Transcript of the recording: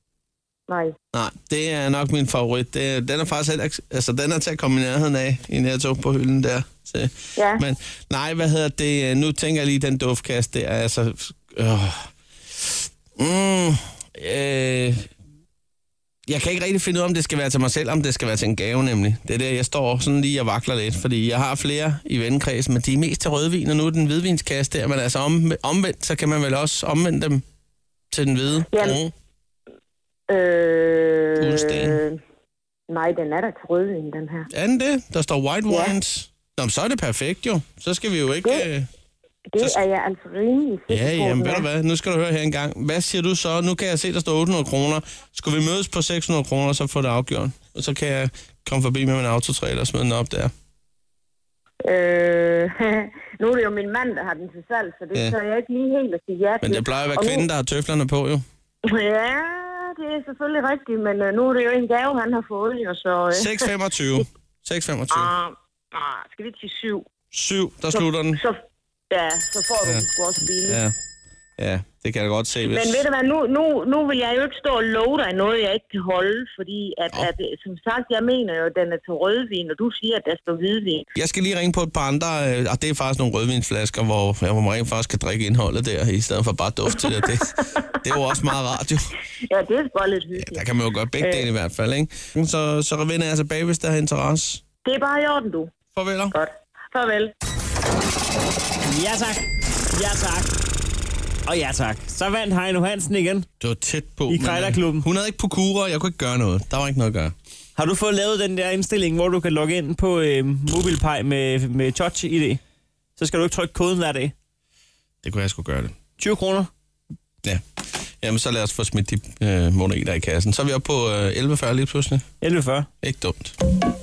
nej. Nej, det er nok min favorit. Det, er- den er faktisk heller, ikke- altså, den er til at komme i nærheden af, i Netto på hylden der. Så, Ja, men nej, hvad hedder det? øh, Nu tænker jeg lige den duftkasse der, altså... Øh, mm, øh, jeg kan ikke rigtig finde ud af, om det skal være til mig selv, om det skal være til en gave nemlig. Det er der, jeg står sådan lige og vakler lidt, fordi jeg har flere i vennekredsen, men de er mest til rødvin, og nu er den hvidvinskasse der, men altså om, omvendt, så kan man vel også omvende dem til den hvide Jamen. brune. øh, Guldsten. nej, den er da til rødvin, den her. Er den det? Der står white Ja. wines. Nå, men så er det perfekt jo. Så skal vi jo ikke... Det- Øh, Det Så- er jeg altså rimelig sikker Ja, på, jamen den ved du er. hvad, nu skal du høre her engang. Hvad siger du så? Nu kan jeg se, der står 800 kroner. Skulle vi mødes på 600 kroner, så få det afgjort? Og så kan jeg komme forbi med min autotrailer og smide den op der. Øh, nu er det jo min mand, der har den til salg, så det Ja. ja. tør jeg ikke lige helt at sige ja til. Men det plejer at være Og nu- kvinden, der har tøflerne på jo. Ja, det er selvfølgelig rigtigt, men øh, nu er det jo en gave, han har fået, jo, så... Øh, 625. 625. ah, ah, skal vi til syv? 7, der slutter den. Så, ja, så får du den sgu også billigt. Ja. ja, det kan jeg godt se. Hvis... Men ved du hvad, nu, nu, nu vil jeg jo ikke stå og love dig noget, jeg ikke kan holde, fordi at, Nå. at, øh, som sagt, jeg mener jo, at den er til rødvin, og du siger, at der står hvidvin. Jeg skal lige ringe på et par andre, øh, og det er faktisk nogle rødvinsflasker, hvor jeg må rent faktisk kan drikke indholdet der, i stedet for bare duft til det. Det, det er jo også meget rart jo. Ja, det er sgu også lidt Ja, hyggeligt. der kan man jo godt begge dele i hvert fald, Øh. ikke? Så, så vender jeg tilbage, hvis der er interesse. Det er bare i orden, du. Farveler. Godt. Farvel. ja tak. Ja tak. Og ja tak. Så vandt Heino Hansen igen. Det var tæt på. I men, øh, Krejlerklubben. Hun havde ikke på kurer, jeg kunne ikke gøre noget. Der var ikke noget at gøre. Har du fået lavet den der indstilling, hvor du kan logge ind på øh, MobilePay med, med Touch-ID? Så skal du ikke trykke koden hver dag. Det kunne jeg skulle gøre det. 20 kroner. Ja. Jamen, så lad os få smidt de øh, moneter i kassen. Så er vi oppe på øh, 11.40 lige pludselig. 11.40. Ikke dumt.